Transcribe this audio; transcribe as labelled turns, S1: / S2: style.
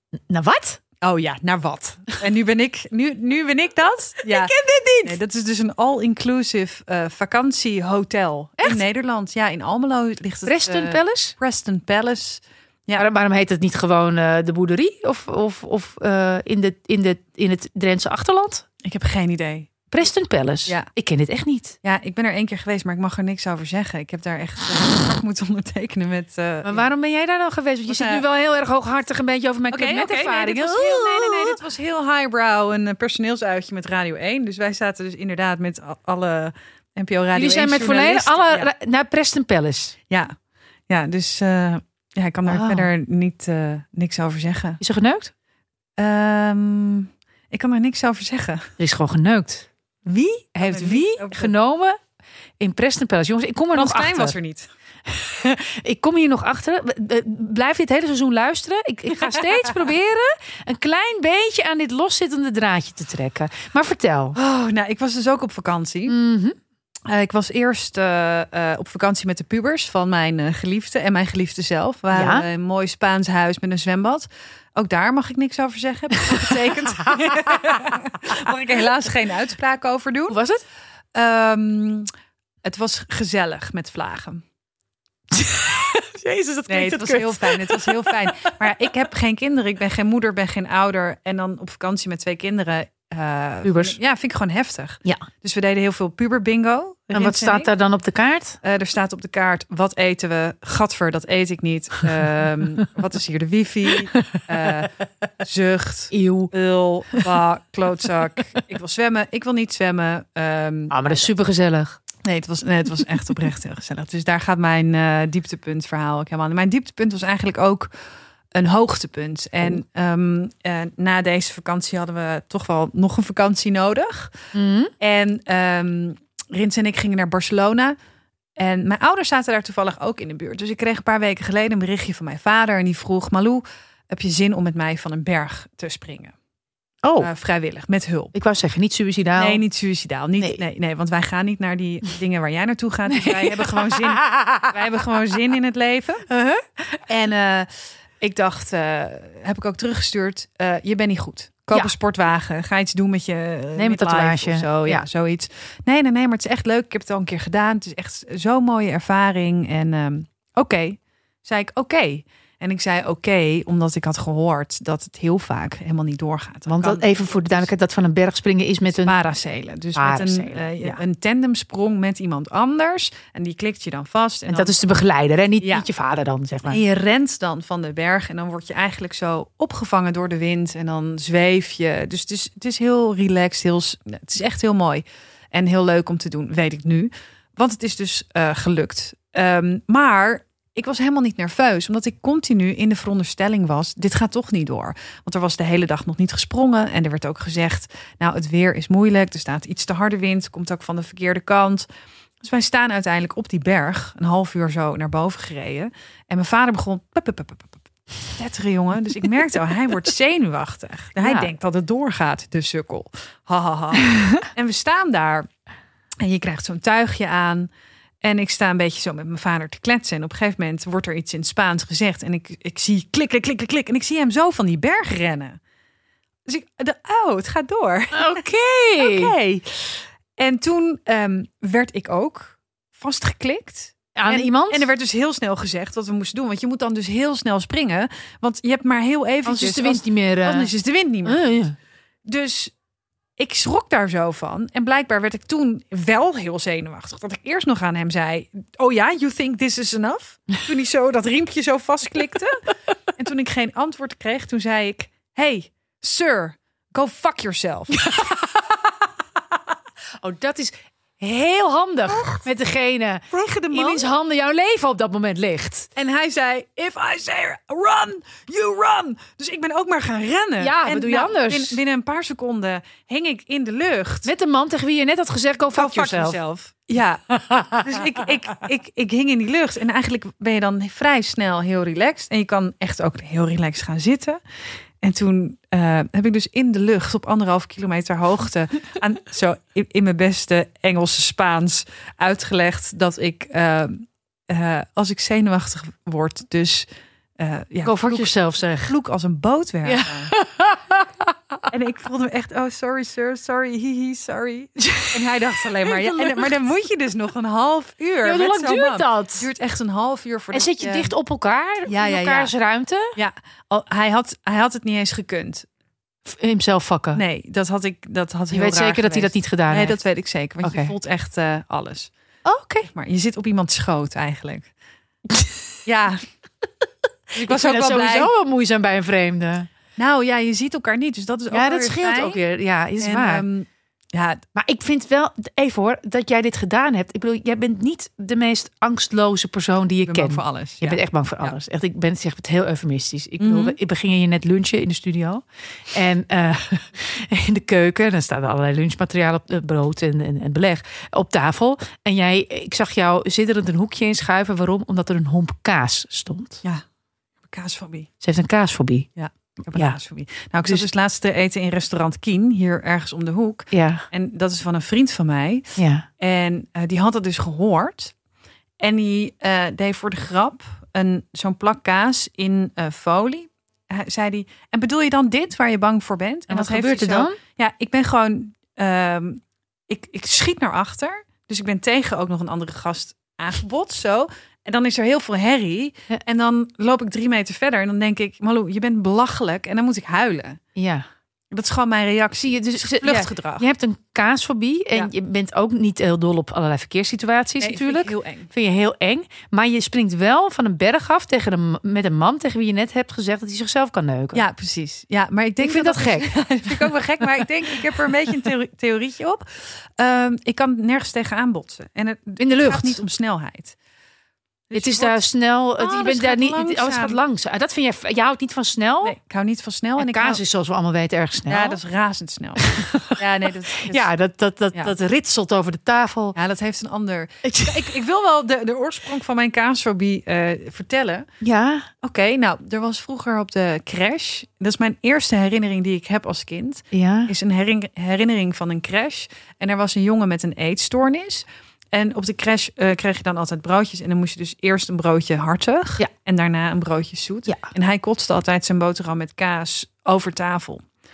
S1: Nou wat?
S2: Oh ja, naar wat? En nu ben ik, nu, nu ben ik dat? Ja.
S1: ken dit
S2: Nee, dat is dus een all-inclusive eh, vakantiehotel in Nederland. Ja, in Almelo ligt het.
S1: Preston
S2: eh,
S1: Palace?
S2: Preston Palace. Ja.
S1: Maar waarom heet het niet gewoon eh, de boerderie? Of, of, of eh, in, de, in, de, in het Drentse achterland?
S2: Ik heb geen idee.
S1: Preston Palace.
S2: Ja.
S1: Ik ken dit echt niet.
S2: Ja, ik ben er één keer geweest, maar ik mag er niks over zeggen. Ik heb daar echt eh, moeten ondertekenen met. eh,
S1: Maar waarom ben jij daar dan geweest? Want je
S2: Was,
S1: zit
S2: eh,
S1: nu wel heel erg hooghartig een beetje over mijn
S2: Oké,
S1: okay,
S2: oké, nee, dit was heel- nee,
S1: Oh.
S2: nee, nee, dit was heel highbrow. Een eh, personeelsuitje met Radio 1. Dus wij zaten dus inderdaad met a- alle NPO Radio 1
S1: Jullie zijn met volledig
S2: journalisten.
S1: alle
S2: Ja.
S1: ra- naar Preston Palace.
S2: Ja, ja dus eh, ja, ik kan daar
S1: Wauw.
S2: verder niet, eh, niks over zeggen.
S1: Is er geneukt?
S2: Ehm, ik kan daar niks over zeggen.
S1: Er is gewoon geneukt. Wie heeft
S2: er
S1: wie
S2: niet over-
S1: genomen in Preston Palace? Jongens, ik kom er
S2: Want
S1: nog achter.
S2: Stijn was er niet.
S1: Ik kom hier nog achter. B- b- Blijf dit hele seizoen luisteren. Ik, ik ga steeds proberen een klein beetje aan dit loszittende draadje te trekken. Maar vertel.
S2: Oh, nou, ik was dus ook op vakantie.
S1: Mhm.
S2: Eh, ik was eerst eh, eh, op vakantie met de pubers van mijn eh, geliefde en mijn geliefde zelf. We waren
S1: Ja.
S2: in een mooi Spaans huis met een zwembad. Ook daar mag ik niks over zeggen. Heb ik betekent. mag ik helaas geen uitspraak over doen.
S1: Hoe was het?
S2: Ehm, het was gezellig met vlagen.
S1: Jezus, dat
S2: Nee, het was heel fijn. Het was heel fijn. Maar ik heb geen kinderen. Ik ben geen moeder, ben geen ouder. En dan op vakantie met twee kinderen. eh,
S1: Pubers.
S2: Ja, vind ik gewoon heftig.
S1: Ja.
S2: Dus we deden heel veel puber bingo.
S1: En wat staat daar dan op de kaart?
S2: Eh, er staat op de kaart, wat eten we? Gadver, dat eet ik niet. Ehm, wat is hier de wifi? Eh, zucht.
S1: Eeuw.
S2: Ul, bah, klootzak. Ik wil zwemmen, ik wil niet zwemmen. Ehm,
S1: Ah, maar dat is supergezellig.
S2: nee, het was, nee, het was echt oprecht heel gezellig. Dus daar gaat mijn eh dieptepunt verhaal ook helemaal. aan. Mijn dieptepunt was eigenlijk ook een hoogtepunt. En ehm, eh, na deze vakantie hadden we toch wel nog een vakantie nodig.
S1: Mhm.
S2: En ehm Rins en ik gingen naar Barcelona. En mijn ouders zaten daar toevallig ook in de buurt. Dus ik kreeg een paar weken geleden een berichtje van mijn vader. En die vroeg, Malou, heb je zin om met mij van een berg te springen?
S1: Oh,
S2: Eh, vrijwillig, met hulp.
S1: ik wou zeggen, niet suicidaal.
S2: Nee, niet suicidaal. Niet, nee.
S1: Nee.
S2: Nee, want wij gaan niet naar die dingen waar jij naartoe gaat. Dus wij, hebben gewoon zin, wij hebben gewoon zin in het leven.
S1: Uh-huh.
S2: En eh, ik dacht, eh, heb ik ook teruggestuurd, eh, je bent niet goed. Koop
S1: Ja.
S2: een sportwagen, ga iets doen met je eh,
S1: een
S2: midlife
S1: tatoeage.
S2: Of zo, ja.
S1: Ja.
S2: zoiets. Nee, nee, nee, maar het is echt leuk. Ik heb het al een keer gedaan. Het is echt zo'n mooie ervaring. En ehm, oké, zei ik oké. En ik zei oké, omdat ik had gehoord dat het heel vaak helemaal niet doorgaat.
S1: Want
S2: kan-
S1: dat, even voor de duidelijkheid, dat van een berg springen is met een...
S2: paracelen. Dus met een,
S1: Paracelen,
S2: eh,
S1: ja.
S2: een tandemsprong met iemand anders. En die klikt je dan vast. En,
S1: En
S2: dan-
S1: dat is de begeleider, hè? Niet,
S2: Ja.
S1: niet je vader dan, zeg maar.
S2: en je rent dan van de berg. En dan word je eigenlijk zo opgevangen door de wind. En dan zweef je. Dus het is, het is heel relaxed. Heel, s- het is echt heel mooi. En heel leuk om te doen, weet ik nu. Want het is dus eh, gelukt. Ehm, maar ik was helemaal niet nerveus. Omdat ik continu in de veronderstelling was... dit gaat toch niet door. Want er was de hele dag nog niet gesprongen. En er werd ook gezegd... nou, het weer is moeilijk. Er staat iets te harde wind. Komt ook van de verkeerde kant. Dus wij staan uiteindelijk op die berg. Een half uur zo naar boven gereden. En mijn vader begon... pup, pup, pup, pup, pup, te Tetteren, jongen. Dus ik merkte al, hij wordt zenuwachtig. Hij
S1: Ja.
S2: denkt dat het doorgaat, de sukkel. Ha, ha, ha. En we staan daar. En je krijgt zo'n tuigje aan. En ik sta een beetje zo met mijn vader te kletsen. En op een gegeven moment wordt er iets in het Spaans gezegd. En ik, ik zie klikken, klikken, klikken. En ik zie hem zo van die berg rennen. Dus ik, de, oh, het gaat door.
S1: Oké.
S2: Oké. En toen ehm, werd ik ook vastgeklikt.
S1: Aan
S2: en,
S1: iemand?
S2: En er werd dus heel snel gezegd wat we moesten doen. Want je moet dan dus heel snel springen. Want je hebt maar heel even...
S1: Anders is de wind niet meer... eh,
S2: Anders is de wind niet meer.
S1: eh, ja.
S2: Dus ik schrok daar zo van. En blijkbaar werd ik toen wel heel zenuwachtig. Dat ik eerst nog aan hem zei: Oh ja, you think this is enough? Toen hij zo dat riempje zo vastklikte. en toen ik geen antwoord kreeg, toen zei ik: Hey, sir, go fuck yourself.
S1: Oh, dat is heel handig met degene
S2: Tegen de
S1: in wiens handen jouw leven op dat moment ligt.
S2: En hij zei: If I say run, you run. Dus ik ben ook maar gaan rennen.
S1: Ja,
S2: en
S1: wat doe je anders?
S2: Binnen, binnen een paar seconden hing ik in de lucht.
S1: Met de man tegen wie je net had gezegd, go fuck,
S2: Go
S1: yourself.
S2: yourself. Ja. dus ik, ik, ik, ik hing in die lucht. En eigenlijk ben je dan vrij snel heel relaxed. En je kan echt ook heel relaxed gaan zitten. En toen eh, heb ik dus in de lucht op anderhalf kilometer hoogte... Aan, zo in, in mijn beste Engelse Spaans uitgelegd... dat ik, eh, eh, als ik zenuwachtig word, dus... eh ja,
S1: Go fuck
S2: vloek-
S1: yourself, zeg.
S2: vloek als een bootwerker. En ik voelde me echt, oh sorry sir, sorry, hihi, sorry. En hij dacht alleen maar, ja, en, maar dan moet je dus nog een half uur.
S1: Ja,
S2: met
S1: hoe lang
S2: zo'n
S1: duurt
S2: man. Het
S1: dat?
S2: duurt eh, echt een half uur voor
S1: En zit je dicht op elkaar?
S2: ja,
S1: in
S2: ja.
S1: elkaars ruimte?
S2: Ja, al, Oh, hij, had, hij had het niet eens gekund.
S1: F- Himself vakken.
S2: Nee, dat had ik, dat had
S1: je weet zeker dat hij dat niet gedaan
S2: Nee,
S1: heeft?
S2: dat weet ik zeker, want je
S1: Oké.
S2: voelt echt eh, alles.
S1: Oh, Oké.
S2: Maar je zit op iemands schoot eigenlijk. ja. Dus ik was
S1: Ik
S2: ook
S1: vind dat
S2: wel blij.
S1: sowieso wel moeizaam bij een vreemde.
S2: Nou ja, je ziet elkaar niet, dus dat is ook
S1: Ja,
S2: wel
S1: dat
S2: weer
S1: scheelt
S2: fijn.
S1: ook weer. Ja, is
S2: En,
S1: waar.
S2: ehm, ja,
S1: maar ik vind wel, even hoor, dat jij dit gedaan hebt. Ik bedoel, jij bent niet de meest angstloze persoon die je
S2: ik ben bang
S1: kent.
S2: voor alles.
S1: Je
S2: ja.
S1: bent echt bang voor
S2: Ja.
S1: alles. Echt, ik ben, zeg het heel eufemistisch. Ik bedoel,
S2: Mhm.
S1: we- we gingen hier net lunchen in de studio. En eh, in de keuken, dan staan er allerlei lunchmateriaal op eh, brood en, en, en beleg op tafel. En jij, ik zag jou zitterend een hoekje inschuiven. Waarom? Omdat er een homp kaas stond.
S2: Ja, ik heb een kaasfobie.
S1: Ze heeft een kaasfobie.
S2: Ik heb een
S1: Ja.
S2: kaasfobie. Nou, ik zat
S1: Dus-
S2: dus laatst te eten in restaurant Kien, hier ergens om de hoek.
S1: Ja,
S2: En dat is van een vriend van mij.
S1: ja.
S2: En eh, die had het dus gehoord. En die eh, deed voor de grap een, zo'n plak kaas in eh, folie. Hij, zei die, en bedoel je dan dit waar je bang voor bent?
S1: En wat
S2: heeft
S1: gebeurt er
S2: hij zo-
S1: dan?
S2: Ja, ik ben gewoon, ehm, ik, ik schiet naar achter. Dus ik ben tegen ook nog een andere gast aangebotst, zo. En dan is er heel veel herrie.
S1: Ja.
S2: En dan loop ik drie meter verder en dan denk ik, Malou, je bent belachelijk. En dan moet ik huilen.
S1: Ja.
S2: Dat is gewoon mijn reactie.
S1: Zie je, dus
S2: Dus
S1: ze- ja,
S2: vluchtgedrag.
S1: je hebt een kaasfobie en
S2: Ja.
S1: je bent ook niet heel dol op allerlei verkeerssituaties natuurlijk.
S2: Heel eng.
S1: Vind je heel eng. Maar je springt wel van een berg af tegen een, met een man tegen wie je net hebt gezegd dat hij zichzelf kan neuken.
S2: Ja, precies. Ja, maar ik denk
S1: Ik vind dat gek.
S2: dat vind ik ook wel gek, maar ik denk, ik heb er een beetje een theorie, theorietje op. Ehm, ik kan nergens tegenaan botsen. En het,
S1: In de
S2: gaat
S1: lucht.
S2: niet om snelheid. Dus
S1: het
S2: je
S1: is
S2: wordt-
S1: daar snel. het- je
S2: alles
S1: bent daar
S2: gaat
S1: niet. Alles
S2: langzaam.
S1: gaat langzaam. Ah, Dat vind jij. Je houdt niet van snel. Oh,
S2: Nee, ik hou niet van snel.
S1: en
S2: en ik
S1: kaas
S2: hou-
S1: is zoals we allemaal weten erg snel.
S2: Ja, dat is razendsnel. Nou? ja, nee, dat, dat-
S1: ja, dat, dat, dat,
S2: Ja.
S1: dat ritselt over de tafel.
S2: ja, dat heeft een ander. Ik, ik wil wel de, de oorsprong van mijn kaasfobie eh, vertellen.
S1: Ja,
S2: Oké, nou, er was vroeger op de crash. Dat is mijn eerste herinnering die ik heb als kind.
S1: ja.
S2: is een herin- herinnering van een crash. En er was een jongen met een eetstoornis. En op de crash eh, kreeg je dan altijd broodjes. En dan moest je dus eerst een broodje hartig.
S1: Ja.
S2: En daarna een broodje zoet.
S1: Ja.
S2: En hij kotste altijd zijn boterham met kaas over tafel.